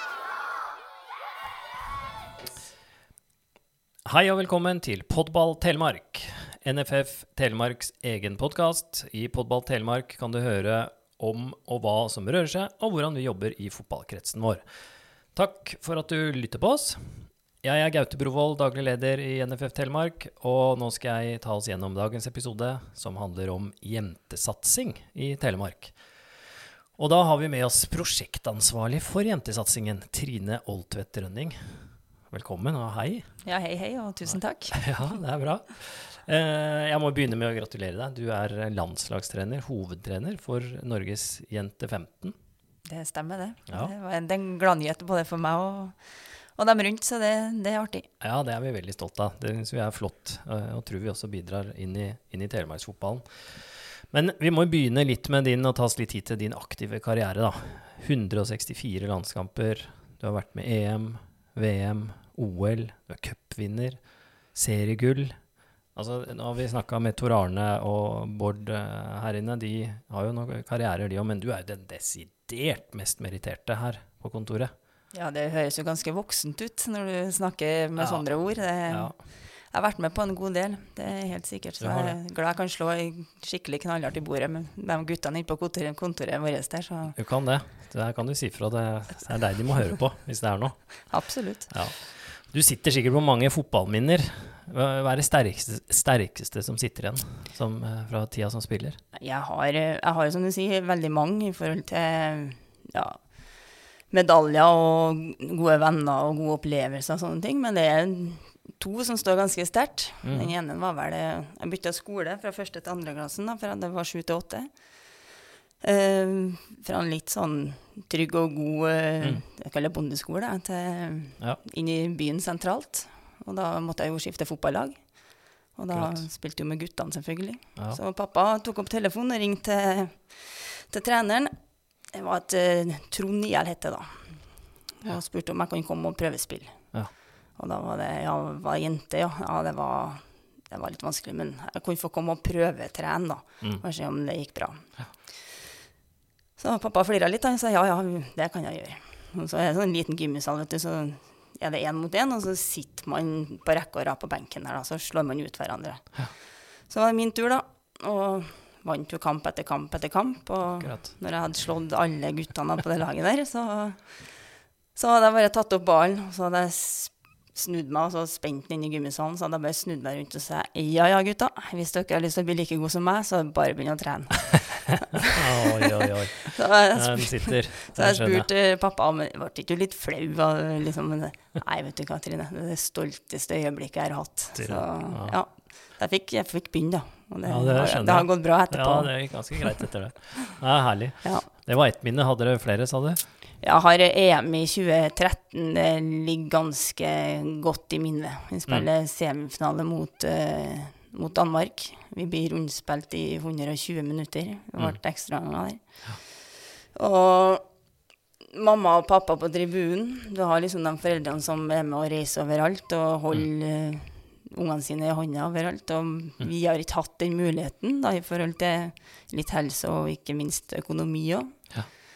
Hei og velkommen til Podball Telemark, NFF Telemarks egen podkast. I Podball Telemark kan du høre om og hva som rører seg, og hvordan vi jobber i fotballkretsen vår. Takk for at du lytter på oss. Jeg er Gaute Brovold, daglig leder i NFF Telemark, og nå skal jeg ta oss gjennom dagens episode, som handler om jentesatsing i Telemark. Og da har vi med oss prosjektansvarlig for jentesatsingen, Trine Oltvedt Rønning. Velkommen og hei. Ja, hei, hei, og tusen takk. Ja, det er bra. Eh, Jeg må begynne med å gratulere deg. Du er landslagstrener, hovedtrener for Norges Jente 15. Det stemmer, det. Ja. Det var en, en gladnyhet både for meg og, og dem rundt, så det, det er artig. Ja, det er vi veldig stolt av. Det syns vi er flott, eh, og tror vi også bidrar inn i, inn i telemarksfotballen. Men vi må begynne litt med din, og ta oss litt tid til din aktive karriere, da. 164 landskamper. Du har vært med EM, VM, OL, du er cupvinner, seriegull. Altså, nå har vi snakka med Tor Arne og Bård eh, her inne. De har jo noen karrierer, de òg, men du er jo den desidert mest meritterte her på kontoret. Ja, det høres jo ganske voksent ut når du snakker med Ja. sånne ord. Det, Ja. Jeg har vært med på en god del, det er helt sikkert. Så jeg er glad jeg kan slå skikkelig knallhardt i bordet med de guttene inne på kontoret, kontoret vårt der, så Du kan det. Det her kan du si fra. Det er deg de må høre på, hvis det er noe. absolutt. Ja. Du sitter sikkert på mange fotballminner. Hva er det sterkeste, sterkeste som sitter igjen som, eh, fra tida som spiller? Jeg har, jeg har, som du sier, veldig mange i forhold til ja, medaljer og gode venner og gode opplevelser og sånne ting. Men det er to som står ganske sterkt. Mm. Den ene var vel eh, Jeg bytta skole fra første til andre klassen, da, fra det var sju til åtte. Eh, fra en litt sånn trygg og god eh, Mm. jeg kaller det bondeskole til Ja. inn i byen sentralt. Og da måtte jeg jo skifte fotballag. Og da Klart. spilte jo med guttene, selvfølgelig. Ja. Så pappa tok opp telefonen og ringte til, til treneren. Det var et uh, Trond Niel het det da. Og spurte om jeg kunne komme og prøvespille. Ja. Og da var det ja, var jente, ja. ja det, var, det var litt vanskelig, men jeg kunne få komme og prøvetrene, da. Mm. Og se om det gikk bra. Så pappa flira litt, han sa ja, ja, det kan jeg gjøre. Og så er det sånn en liten gymsal, vet du, så er det én mot én, og så sitter man på rekke og rad på benken der, da, så slår man ut hverandre. Så var det min tur, da. Og vant jo kamp etter kamp etter kamp. Og Akkurat. når jeg hadde slått alle guttene på det laget der, så, så hadde jeg bare tatt opp ballen, og så hadde jeg snudd meg og så spente den inn i gymmisalen. Så hadde jeg bare snudd meg rundt og sa ja ja, gutta, hvis dere har lyst til å bli like gode som meg, så bare begynn å trene. Oi, oi, oi. Så jeg, Den sitter. så jeg spurte pappa om ble ikke litt flau. Liksom, Nei, vet du hva, Trine. Det er det stolteste øyeblikket jeg har hatt. Så ja. ja. Jeg fikk, jeg fikk begynne, da. Og det, Ja, det har- det har gått bra Ja, etterpå. det gikk ganske greit etter det. Det er herlig. Ja. Det var ett minne. Hadde dere flere, sa du? Jeg har EM i 2013. Det ligger ganske godt i minnet. Vi spiller semifinale mot, uh, mot Danmark. Vi blir rundspilt i 120 minutter. Det ble Mm. ekstraomganger der. Og mamma og pappa på tribunen. Du har liksom de foreldrene som er med og reiser overalt og holder mm ungene sine i hånda overalt. Og vi har ikke hatt den muligheten da, i forhold til litt helse og ikke minst økonomi òg. Ja.